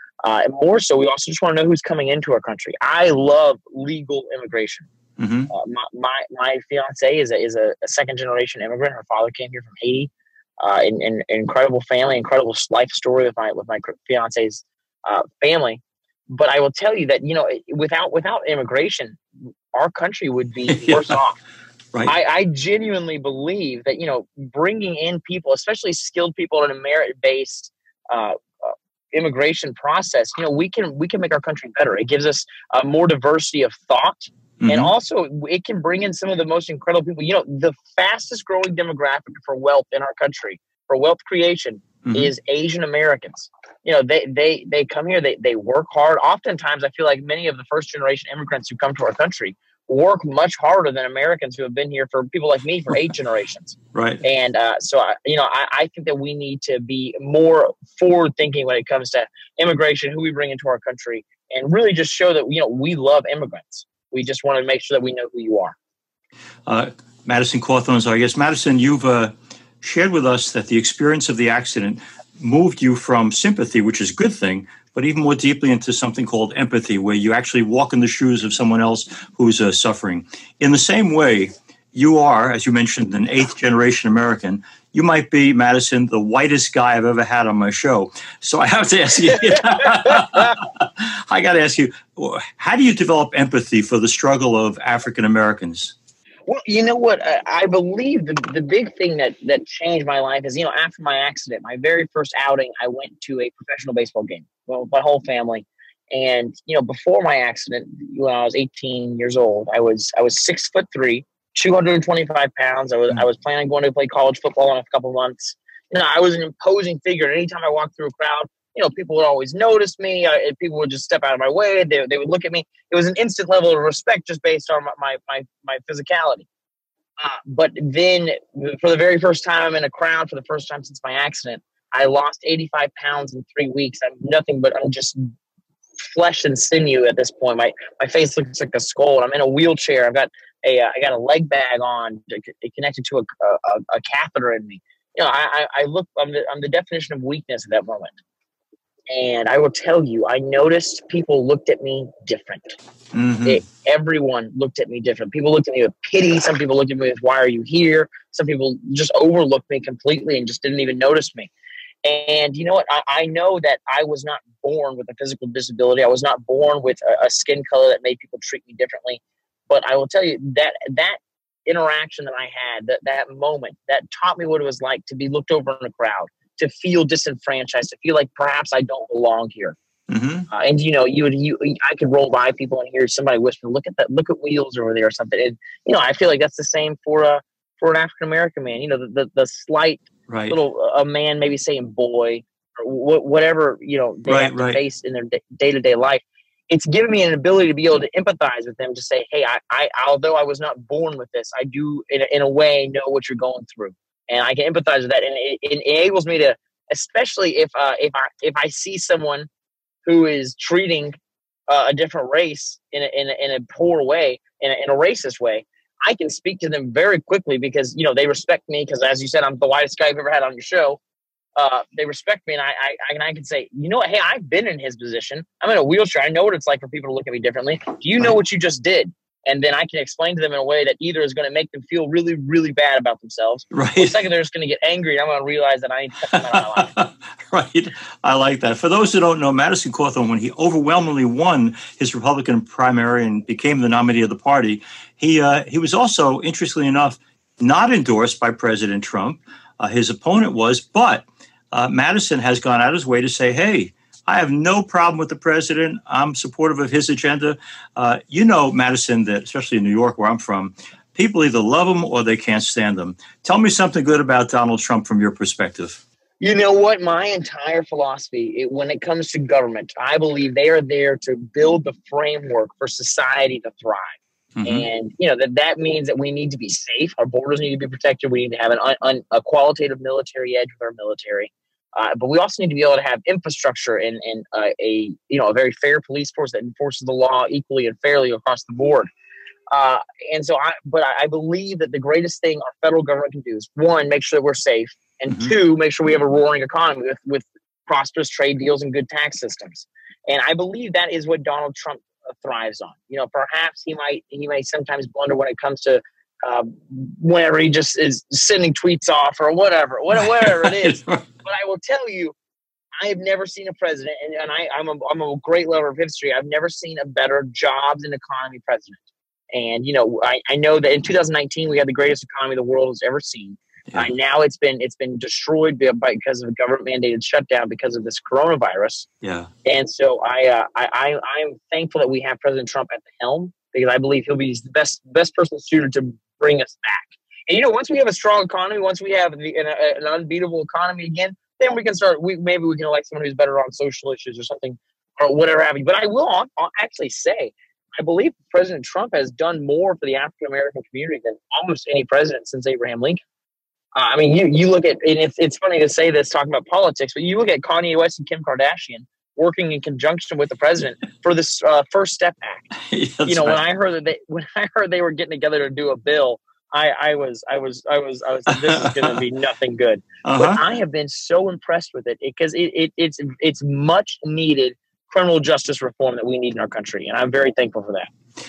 Uh, and more so, we also just want to know who's coming into our country. I love legal immigration. Mm-hmm. Uh, my, my, my fiance is a, is a, a, second generation immigrant. Her father came here from Haiti. Uh, in, in, incredible family, incredible life story with my with my fiance's uh, family. But I will tell you that you know without without immigration, our country would be yeah. worse off. Right. I, I genuinely believe that you know bringing in people, especially skilled people in a merit based uh, immigration process, you know, we can we can make our country better. It gives us uh, more diversity of thought, mm-hmm. and also it can bring in some of the most incredible people. You know, the fastest growing demographic for wealth in our country for wealth creation mm-hmm. is Asian Americans. You know, they they they come here, they they work hard. Oftentimes, I feel like many of the first generation immigrants who come to our country work much harder than Americans who have been here for people like me for eight generations. Right. And uh, so, I, you know, I, I, think that we need to be more forward thinking when it comes to immigration, who we bring into our country, and really just show that, you know, we love immigrants. We just want to make sure that we know who you are. Uh, Madison Cawthorn's our guest. Madison, you've uh, shared with us that the experience of the accident moved you from sympathy, which is a good thing, but even more deeply into something called empathy, where you actually walk in the shoes of someone else who's uh, suffering. In the same way, you are, as you mentioned, an eighth generation American. You might be, Madison, the whitest guy I've ever had on my show. So I have to ask you, I got to ask you, how do you develop empathy for the struggle of African Americans? Well, you know what? I believe the, the big thing that, that changed my life is, you know, after my accident, my very first outing, I went to a professional baseball game. Well, my whole family. And, you know, before my accident, when I was 18 years old, I was I was six foot three, 225 pounds. I was hmm. I was planning on going to play college football in a couple months. You know, I was an imposing figure. And anytime I walked through a crowd, you know, people would always notice me. Uh, people would just step out of my way. They, they would look at me. It was an instant level of respect just based on my, my, my, my physicality. Uh, but then for the very first time I'm in a crowd, for the first time since my accident, I lost 85 pounds in three weeks. I'm nothing but I'm just flesh and sinew at this point. My my face looks like a skull, I'm in a wheelchair. I've got a uh, I got a leg bag on connected to a, a, a catheter in me. You know, I, I look I'm the, I'm the definition of weakness at that moment. And I will tell you, I noticed people looked at me different. Mm-hmm. It, everyone looked at me different. People looked at me with pity. Some people looked at me with, why are you here? Some people just overlooked me completely and just didn't even notice me. And you know what? I, I know that I was not born with a physical disability. I was not born with a, a skin color that made people treat me differently. But I will tell you that that interaction that I had, that, that moment, that taught me what it was like to be looked over in a crowd to feel disenfranchised, to feel like perhaps I don't belong here. Mm-hmm. Uh, and you know, you would you I could roll by people and hear somebody whisper, "Look at that! Look at wheels over there," or something. And you know, I feel like that's the same for a for an African American man. You know, the, the, the slight right. little a man maybe saying boy or wh- whatever you know they right, have to right. face in their day to day life. it's given me an ability to be able to empathize with them to say, hey, I, I although I was not born with this, I do in a, in a way know what you're going through, and I can empathize with that, and it, it enables me to, especially if uh, if I if I see someone who is treating uh, a different race in a, in a, in a poor way, in a, in a racist way, I can speak to them very quickly because you know they respect me because as you said, I'm the whitest guy you've ever had on your show, uh, they respect me, and I, I, I, and I can say, you know what? Hey, I've been in his position. I'm in a wheelchair. I know what it's like for people to look at me differently. Do you know what you just did? And then I can explain to them in a way that either is going to make them feel really, really bad about themselves, right? Or second, they're just going to get angry. and I'm going to realize that I need to out of my life. right. I like that. For those who don't know, Madison Cawthorn, when he overwhelmingly won his Republican primary and became the nominee of the party, he uh, he was also, interestingly enough, not endorsed by President Trump. Uh, his opponent was, but uh, Madison has gone out of his way to say, hey, I have no problem with the president. I'm supportive of his agenda. Uh, you know, Madison, that especially in New York, where I'm from, people either love him or they can't stand them. Tell me something good about Donald Trump from your perspective. You know what? My entire philosophy, it, when it comes to government, I believe they are there to build the framework for society to thrive. Mm-hmm. And you know that that means that we need to be safe. Our borders need to be protected. We need to have an un, un, a qualitative military edge with our military. Uh, but we also need to be able to have infrastructure and, and uh, a you know a very fair police force that enforces the law equally and fairly across the board. Uh, and so, I but I, believe that the greatest thing our federal government can do is one, make sure that we're safe, and mm-hmm. two, make sure we have a roaring economy with with prosperous trade deals and good tax systems. And I believe that is what Donald Trump uh, thrives on. You know, perhaps he might he may sometimes blunder when it comes to uh, whenever he just is sending tweets off or whatever, whatever it is. but I will tell you, I have never seen a president, and, and I, am a, I'm a great lover of history. I've never seen a better jobs and economy president. And you know, I, I know that in 2019 we had the greatest economy the world has ever seen. Yeah. Uh, now it's been it's been destroyed by, because of a government mandated shutdown because of this coronavirus. Yeah. And so I, uh, I I I'm thankful that we have President Trump at the helm because I believe he'll be the best best person suited to bring us back. And you know, once we have a strong economy, once we have the, an, an unbeatable economy again, then we can start. We maybe we can elect someone who's better on social issues or something or whatever have you. But I will I'll actually say, I believe President Trump has done more for the African American community than almost any president since Abraham Lincoln. Uh, I mean, you you look at and it's it's funny to say this talking about politics, but you look at Kanye West and Kim Kardashian working in conjunction with the president for this uh, First Step Act. you know, right. when I heard that they when I heard they were getting together to do a bill, I, I was I was I was I was this is going to be nothing good. Uh-huh. But I have been so impressed with it because it, it it's it's much needed criminal justice reform that we need in our country, and I'm very thankful for that.